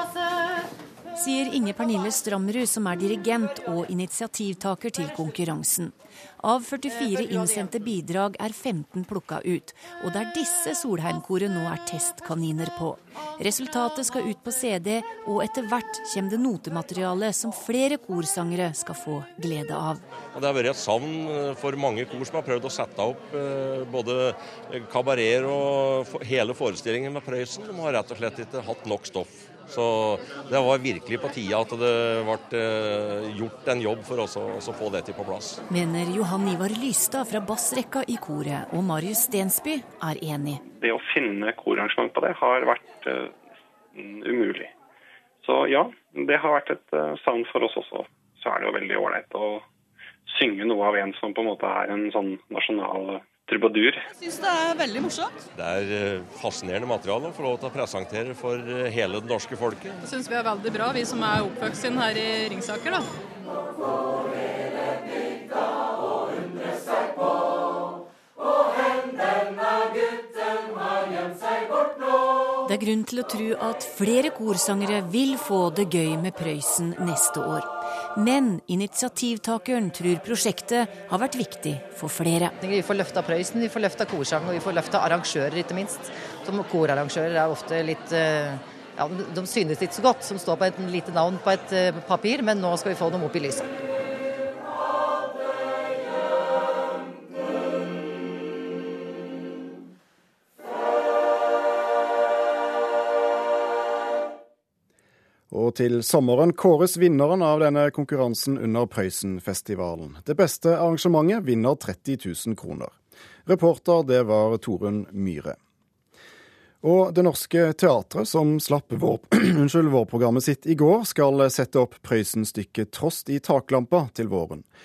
Sier Inge Pernille Stramrud, som er dirigent og initiativtaker til konkurransen. Av 44 innsendte bidrag er 15 plukka ut, og det er disse Solheimkoret nå er testkaniner på. Resultatet skal ut på CD, og etter hvert kommer det notemateriale som flere korsangere skal få glede av. Det har vært et savn for mange kor som har prøvd å sette opp både kabareter og hele forestillingen med Prøysen. De har rett og slett ikke hatt nok stoff. Så det var virkelig på tide at det ble gjort en jobb for oss å få det til på plass. Mener Johan Ivar Lystad fra bassrekka i koret, og Marius Stensby er enig. Det å finne korarrangement på det har vært uh, umulig. Så ja, det har vært et uh, savn for oss også. Så er det jo veldig ålreit å synge noe av en som på en måte er en sånn nasjonal trubadur. Jeg syns det er veldig morsomt. Det er fascinerende materiale å få lov til å presentere for hele det norske folket. Det syns vi er veldig bra, vi som er oppvokst inn her i Ringsaker. da. Det er grunn til å tro at flere korsangere vil få det gøy med Prøysen neste år. Men initiativtakeren tror prosjektet har vært viktig for flere. Vi får løfta Prøysen, vi får løfta korsang og vi får løfta arrangører, ikke minst. Som korarrangører er ofte litt ja, De synes ikke så godt, som står på et lite navn på et papir, men nå skal vi få dem opp i lyset. Og til sommeren kåres vinneren av denne konkurransen under Prøysenfestivalen. Det beste arrangementet vinner 30 000 kroner. Reporter det var Torunn Myhre. Og Det Norske Teatret, som slapp vår, unnskyld, vårprogrammet sitt i går, skal sette opp Prøysen-stykket 'Trost i taklampa' til våren.